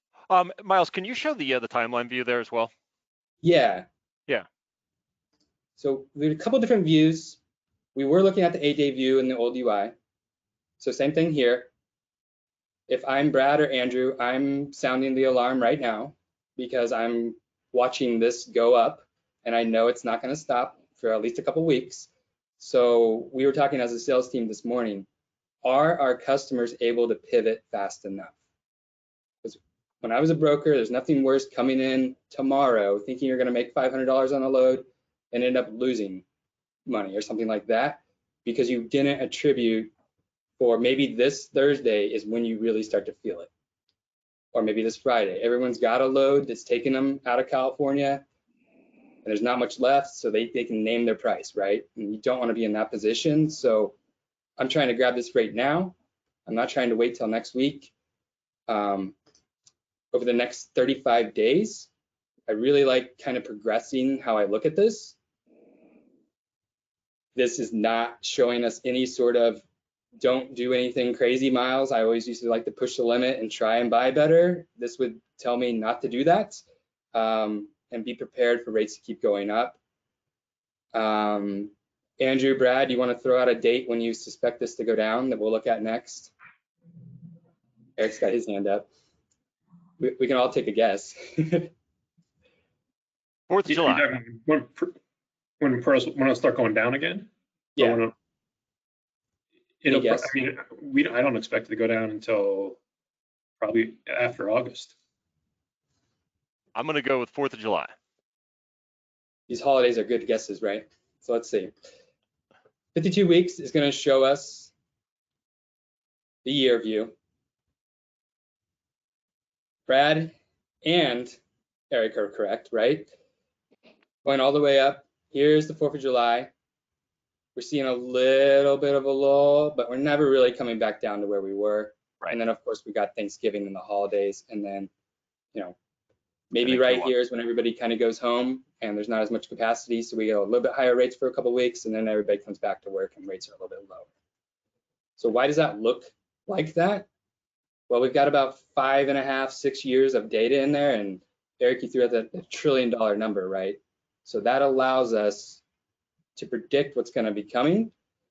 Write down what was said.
Um, Miles, can you show the uh, the timeline view there as well? Yeah. Yeah. So we had a couple different views. We were looking at the eight day view in the old UI. So same thing here. If I'm Brad or Andrew, I'm sounding the alarm right now because I'm watching this go up and I know it's not going to stop for at least a couple weeks. So we were talking as a sales team this morning. Are our customers able to pivot fast enough? Because when I was a broker, there's nothing worse coming in tomorrow thinking you're going to make $500 on a load and end up losing money or something like that because you didn't attribute for maybe this Thursday is when you really start to feel it. Or maybe this Friday. Everyone's got a load that's taking them out of California and there's not much left, so they, they can name their price, right? And you don't want to be in that position. So I'm trying to grab this right now. I'm not trying to wait till next week. Um, over the next 35 days, I really like kind of progressing how I look at this. This is not showing us any sort of don't do anything crazy miles. I always used to like to push the limit and try and buy better. This would tell me not to do that um, and be prepared for rates to keep going up. Um, Andrew, Brad, you want to throw out a date when you suspect this to go down that we'll look at next? Eric's got his hand up. We, we can all take a guess. Fourth of July. you're When, pr- when pearls, when it'll start going down again? Yeah, when it- It'll, pro- guess? I mean, we, don't- I don't expect it to go down until probably after August. I'm going to go with Fourth of July. these holidays are good guesses, right? So let's see. 52 weeks is going to show us the year view. Brad, And Eric are correct, right? Going all the way up, here's the 4th of July. We're seeing a little bit of a lull, but we're never really coming back down to where we were. Right. And then of course we got Thanksgiving and the holidays and then, you know, maybe right here is when everybody kind of goes home and there's not as much capacity. So we get a little bit higher rates for a couple weeks and then everybody comes back to work and rates are a little bit lower. So why does that look like that? Well, we've got about five and a half, six years of data in there and Eric, you threw out that that trillion dollar number, right? So that allows us to predict what's going to be coming.